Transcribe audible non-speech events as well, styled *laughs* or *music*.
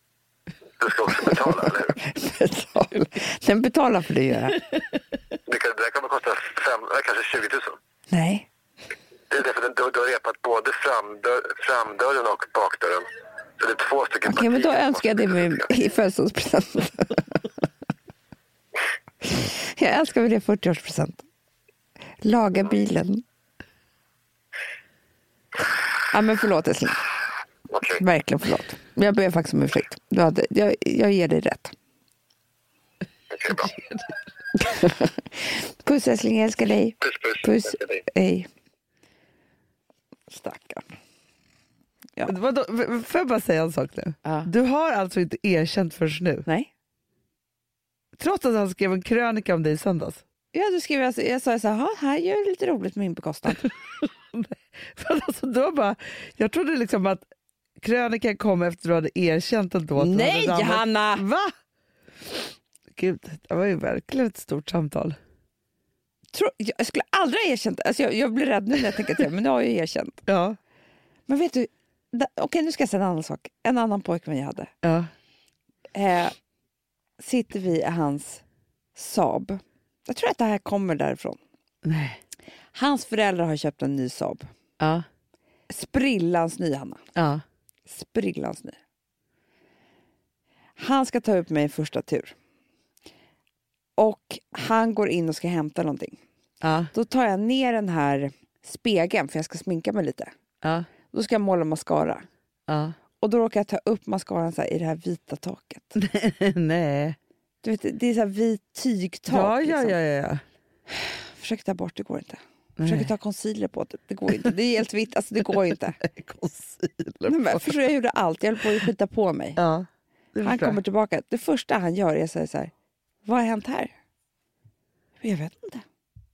Du ska också betala, eller hur? *laughs* Betala. Den betalar för det göra. Det, kan, det här kommer kosta fem, kanske 20 000. Nej. Det är därför du, du har repat både framdörr, framdörren och bakdörren. Är två stycken Okej, men då önskar jag det mig i födelsedagspresent. *laughs* jag önskar mig det i 40-årspresent. Laga bilen. Ja, men förlåt älskling. Okej. Verkligen förlåt. Men Jag ber faktiskt om ursäkt. Du hade, jag, jag ger dig rätt. *laughs* Puss älskling, jag älskar dig. Puss, puss. Puss. Älskar dig. Hej. Stackarn. Vadå, f- får jag bara säga en sak nu? Ja. Du har alltså inte erkänt förrän nu? Nej. Trots att han skrev en krönika om dig i söndags? Ja, då skrev jag, jag sa så här, "Ha, här gör jag lite roligt med min bekostnad. *laughs* För alltså, då bara, jag trodde liksom att krönikan kom efter att du hade erkänt ändå. Att du Nej, hade Hanna! Va? Gud, det var ju verkligen ett stort samtal. Tro, jag skulle aldrig ha erkänt alltså jag, jag blir rädd nu när jag tänker till men nu har jag ju erkänt. Ja. Men vet du, okej nu ska jag säga en annan sak. En annan pojkvän jag hade. ja. Eh, sitter vi i hans Saab. Jag tror att det här kommer därifrån. Nej. Hans föräldrar har köpt en ny Saab. Ja. Sprillans ny, Hanna. Ja. Sprillans ny. Han ska ta upp mig i första tur. Och han går in och ska hämta någonting. Ja. Då tar jag ner den här spegeln för jag ska sminka mig lite. Ja. Då ska jag måla mascara. Ja. Och då råkar jag ta upp mascaran så här i det här vita taket. *laughs* Nej. Du vet, det är så här vit tygtak. Ja, ja, liksom. ja, ja, ja. Försöker ta bort, det går inte. Försöker ta concealer på det, det går inte. Det är helt vitt, alltså det går inte. *laughs* Concealer Nej, men, förstår jag gjorde allt, jag höll på att skita på mig. Ja, Han kommer tillbaka, det första han gör är att säga så här, vad har hänt här? Jag vet inte,